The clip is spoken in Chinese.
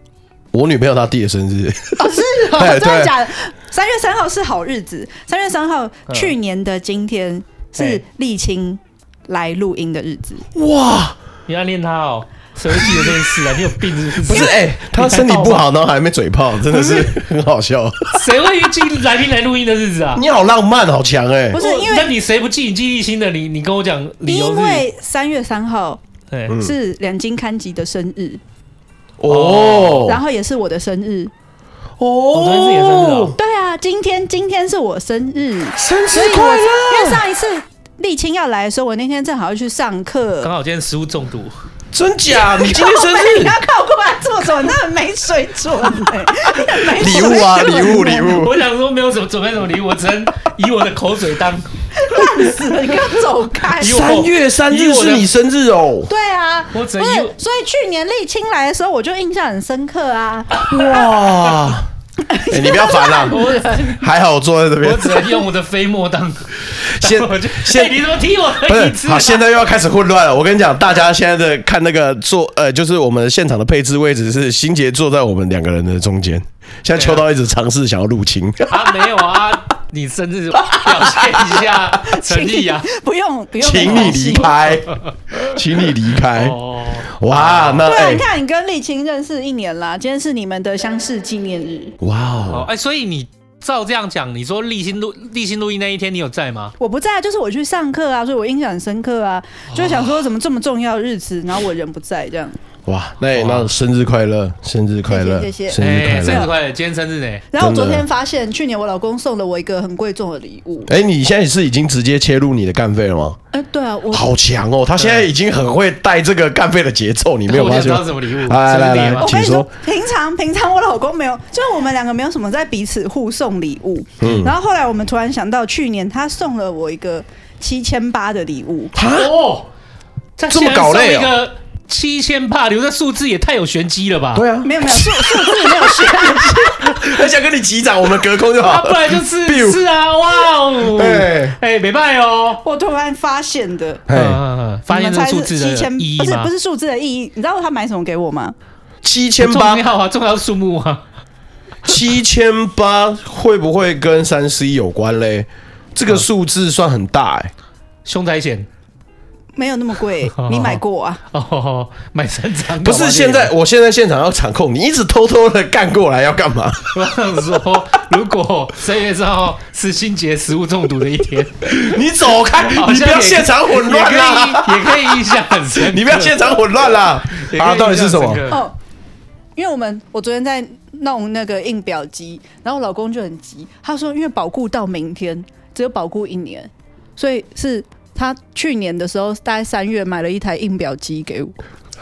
我女朋友她弟的生日，哦是哦，真的对对假的？三月三号是好日子，三月三号嗯去年的今天是嘿沥青来录音的日子，哇！你暗恋他哦，谁会记得这件事啊？你有病是不 不是是？哎、她身体不好，然后还没嘴炮，真的是很好笑。 谁会记来宾来录音的日子啊？你好浪漫，好强哎、不是我因为那你谁不记？你记忆新的，你你跟我讲理由因是？为三月三号哎嗯是两金刊吉的生日，哦然后也是我的生日。我昨天是你的生日哦哦，对啊，今天今天是我生日，生所日以我快乐！因为上一次沥青要来的时候，我那天正好要去上课刚。好今天食物中毒，真假？你今天生你日要靠过来做什么？那很没水准哎、很 没水礼准物啊，礼物礼物，我想说没有什么准备什么礼物，我只能以我的口水当。烂死了！你给我走开！有三月三日是你生日哦。对啊，我不是只能以我，所以去年沥青来的时候，我就印象很深刻啊。哇！哎你不要烦啦，我还好我坐在这边我。只能用我的飞沫当。先 我就先哎你怎么踢我不的椅是，子好，啊？现在又要开始混乱了。我跟你讲，大家现在的看那个坐，呃，就是我们现场的配置位置是新杰坐在我们两个人的中间。现在秋刀一直尝试想要入侵，啊，没有啊，你生日表现一下诚意啊。不用不用，请你离。 开，请你离开。哦，哇，那对啊，哎你，看你跟沥青认识一年啦，今天是你们的相识纪念日，哇好，哦，哎，所以你照这样讲，你说立新录立新录音那一天你有在吗？我不在，就是我去上课啊，所以我印象很深刻啊，就想哦说怎么这么重要的日子，然后我人不在这样。哇，那哎那生日快乐，生日快乐，谢谢谢谢生日快生乐日。快乐！今天生日呢？然后我真的昨天发现，去年我老公送了我一个很贵重的礼物。哎，你现在是已经直接切入你的干费了吗？哎、对啊，我好强哦，他现在已经很会带这个干费的节奏，你没有我发想现吗知道？什么礼物？来来生日来吗我？跟你请说说，平常平常我老公没有，就是我们两个没有什么在彼此互送礼物。嗯然后后来我们突然想到，去年他送了我一个七千八的礼 物，哦，这这么搞累哦一个七千帕，留这数字也太有玄机了吧？对啊，没有没有数数字没有学，很想跟你击掌，我们隔空就啊，好不。然就是比如是啊，哇哦，对哎，没办哦。 我突然发现的。嗯哎，嗯嗯发现你这们个猜数是字七的千，意义不是吗不是数字的意义，你知道他买什么给我吗？七千不八重，要啊，重要数目啊。七千八会不会跟三 C 有关嘞？这个数字算很大哎、凶宅险没有那么 贵，你买过啊？哦，买三张。不是现在，我现在现场要场控，你一直偷偷的干过来要干 嘛？我想说，如果三月三号是新杰食物中毒的一天，你走开，好你像不要也现场混也 可乱啦！以，也可以印象很深刻。你不要现场混乱啦！也可啊，到底以印象很深刻，是什么？哦，因为我们我昨天在弄那个印表机，然后我老公就很急，他说因为保固到明天，只有保固一年，所以是他去年的时候大概三月买了一台印表机给我，